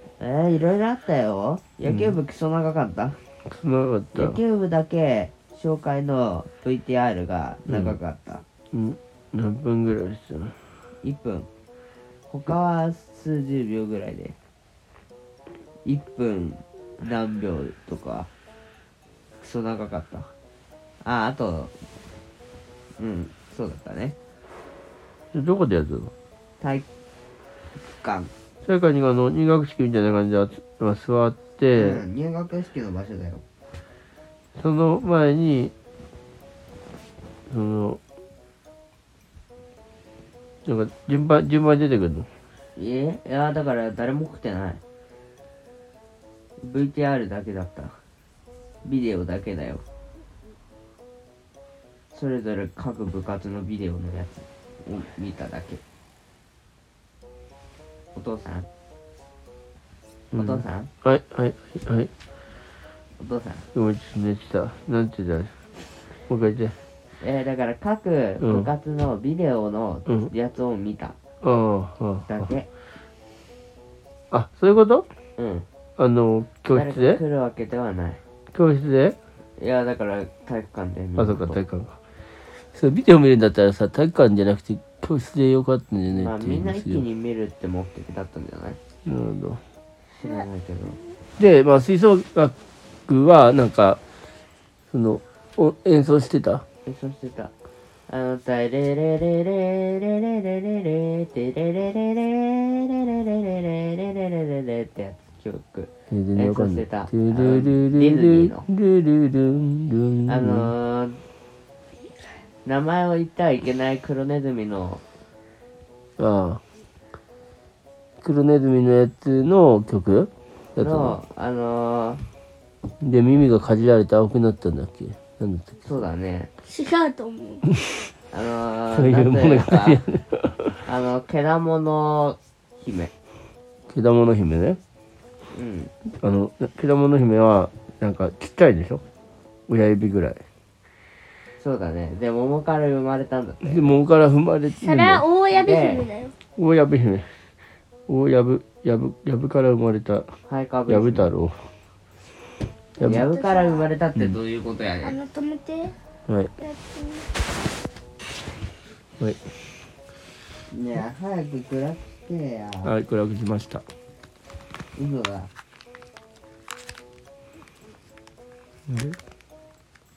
えー、いろいろあったよ野球部クソ長かった、つながった野球部だけ紹介の VTR が長かった、うん何分ぐらいでしたの1分他は数十秒ぐらいで1分何秒とかクソ長かったああとうんそうだったねでどこでやったの体育館、それかにあの入学式みたいな感じで集まあ座って、うん、入学式の場所だよその前にそのなんか順番順番に出てくるのえいやだから誰も来てない VTR だけだったビデオだけだよそれぞれ各部活のビデオのやつを見ただけお父さんお父さん、はいはいはいお父さんごめんちょっと寝てたなんて言ったもう一回言ってえー、だから各部活のビデオのうんやつを見たあああだけああそういうことうんあの教誰室か来でるわけではない教室でいやだから体育館で見あるそうかと体育館かそうビデオ見るんだったらさ体育館じゃなくて教室でよかったんじゃまないあってみいうんんなで一す気けどなに見るって目的だったんじゃないるほど知らないけどで、まあ、吹奏楽はなんかそのお演奏してたえそしてたあのさレレレレレレレレレテレレレレレレレレレレレレレレってやつ曲全然わかんない演奏してたトゥルルルディルズニーのルルルンルンあのー、名前を言ってはいけない黒ネズミのああ黒ネズミのやつの曲だったののあのー、で耳がかじられて青くなったんだっけなんだったっけそうだねた違うと思うあのそうー、いうなんとい物う語かやねあのけだもの姫けだもの姫ねうんあの、けだもの姫は、なんかちっちゃいでしょ親指ぐらい。そうだねで桃から生まれたんだってで、桃から踏まれてそるれはの。大矢部姫だよ大やぶ姫。大やぶ、やぶ、やぶから生まれた、はいかぶやぶ太郎。ややぶから生まれたってどういうことやねあんの止めてやぶ、はい、つはい、ねえ早く暗くしてやはい、暗くしました。嘘だ